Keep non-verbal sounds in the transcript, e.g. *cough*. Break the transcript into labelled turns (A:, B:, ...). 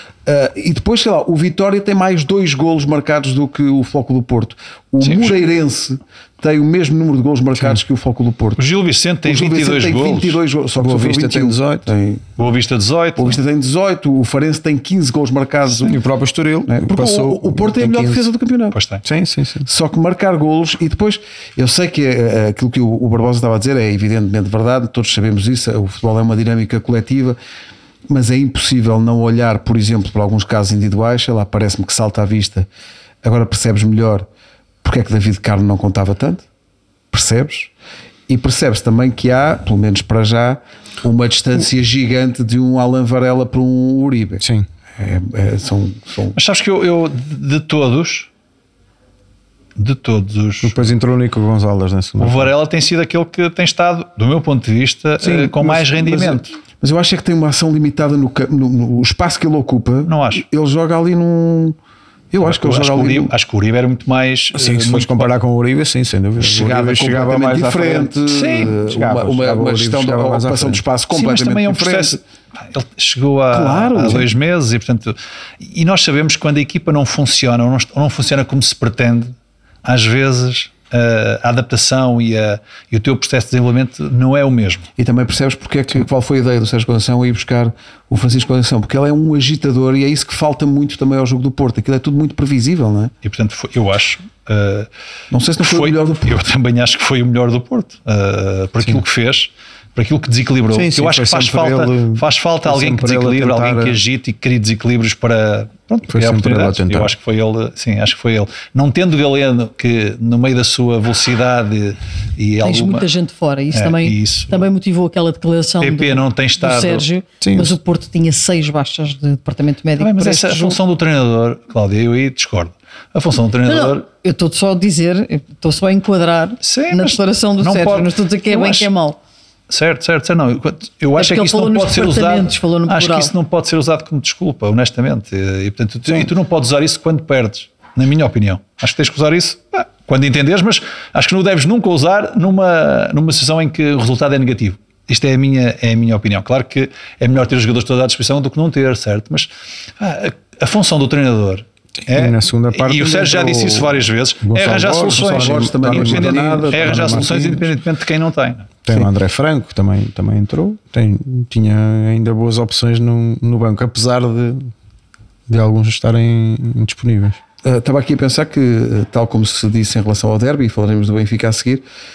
A: eh, e depois, sei lá, o Vitória tem mais dois golos marcados do que o Foco do Porto. O
B: Sim.
A: Moreirense tem o mesmo número de golos marcados que o Foco do Porto.
B: O Gil Vicente tem
A: o Gil
B: 22
A: Vicente tem
B: golos.
A: 22 golos, só que
C: Boa Vista tem
A: 21.
C: 18.
A: Tem-
B: Boa Vista 18.
A: o Vista tem 18, o Farense tem 15 gols marcados.
C: E o próprio Estoril.
A: né? Porque
C: passou,
A: o, o Porto é a
C: tem
A: melhor
C: 15.
A: defesa do campeonato.
B: Pois tem.
C: Sim, sim, sim.
A: Só que marcar golos e depois, eu sei que eh, aquilo que o, o Barbosa estava a dizer é evidentemente verdade, todos sabemos isso, o futebol é uma dinâmica coletiva, mas é impossível não olhar, por exemplo, para alguns casos individuais, sei lá, parece-me que salta à vista, agora percebes melhor porque é que David Carmo não contava tanto, percebes? E percebes também que há, pelo menos para já, uma distância gigante de um Alan Varela para um Uribe.
C: Sim.
A: É- é- são, são
B: Mas sabes que eu, eu, de todos, de todos os.
C: Depois entrou o Nico Gonzalez na segunda.
B: O Varela tem sido aquele que tem estado, do meu ponto de vista, eh, com
A: mas-
B: mais rendimento.
A: Mas, mas eu acho é que tem uma ação limitada no, no- no espaço que ele ocupa.
B: Não acho.
A: Ele joga ali num. Eu acho que
B: acho, o
A: ali.
B: Uribe, acho que o Uribe era muito mais.
C: Sim,
B: eh,
C: se fores
B: muito
C: comparar com o Uribe, sim, sem dúvida. Chegava
A: completamente
C: mais à frente.
A: diferente,
B: Sim,
A: eh,
C: chegava,
A: uma,
C: chegava,
A: uma gestão da
C: chegava
A: ocupação
C: frente.
A: espaço
B: Sim, mas
A: completamente
B: também é um
A: diferente.
B: processo. Ele chegou há,
A: Claro,
B: há dois meses e, portanto, e nós sabemos que quando a equipa não funciona ou não, ou não funciona como se pretende, às vezes eh, a adaptação e, a- e o teu processo de desenvolvimento não é o mesmo.
A: E também percebes porque é que, qual foi a ideia do Sérgio Conceição ir buscar o Francisco Conceição, porque ele é um agitador e é isso que falta muito também ao jogo do Porto. Aquilo é tudo muito previsível, não é?
B: E, portanto, foi- eu acho. eh,
A: Não sei se não foi, o melhor do Porto. *laughs*
B: Eu também acho que foi o melhor do Porto, eh, por aquilo que fez, por aquilo que desequilibrou.
C: Sim, sim,
B: eu acho que faz falta,
C: ele-
B: faz falta alguém que desequilibre, alguém que agite e que crie desequilíbrios para pronto,
C: Foi
B: criar
C: sempre ele a
B: oportunidades.
C: tentar.
B: Eu acho que foi ele, sim, acho que foi ele. Não tendo Galeno que no meio da sua velocidade e
D: Tens
B: alguma
D: muita gente fora. Isso,
B: É,
D: também,
B: isso.
D: também motivou aquela declaração
B: PP
D: do,
B: não tem
D: do
B: estado-
D: Sérgio,
C: Sim,
D: mas
C: mas-
D: o Porto tinha seis baixas de departamento médico.
B: Bem, mas essa é a
D: jogo.
B: função do treinador, Cláudia, eu aí discordo. A função do treinador
D: não, eu estou só a dizer, estou só a enquadrar
B: Sim,
D: na declaração do
B: não
D: Sérgio.
B: pode-
D: Não estou a dizer que é bem
B: acho-
D: que é mau.
B: Certo, certo, certo. Não, eu- eu acho é que
D: ele
B: isso não pode ser usado. Acho que
D: plural.
B: isso não pode ser usado como desculpa, honestamente. E, portanto, tu, e tu não podes usar isso quando perdes, na minha opinião. Acho que tens que usar isso pá, quando entenderes, mas acho que não o deves nunca usar numa, numa situação em que o resultado é negativo. Isto é a, minha, é a minha opinião. Claro que é melhor ter os jogadores todos à disposição do que não ter, certo? Mas pá, a, a função do treinador. É,
C: E na segunda parte
B: e o Sérgio já disse isso várias vezes, é arranjar
C: Borges,
B: soluções.
C: Borges também
B: é arranjar soluções independentemente de quem não tem.
C: Tem o André Franco, também, também entrou. Tem, tinha ainda boas opções no, no banco, apesar de, de alguns estarem indisponíveis.
A: Uh, estava aqui a pensar que, uh, tal como se disse em relação ao derby, e falaremos do Benfica a seguir,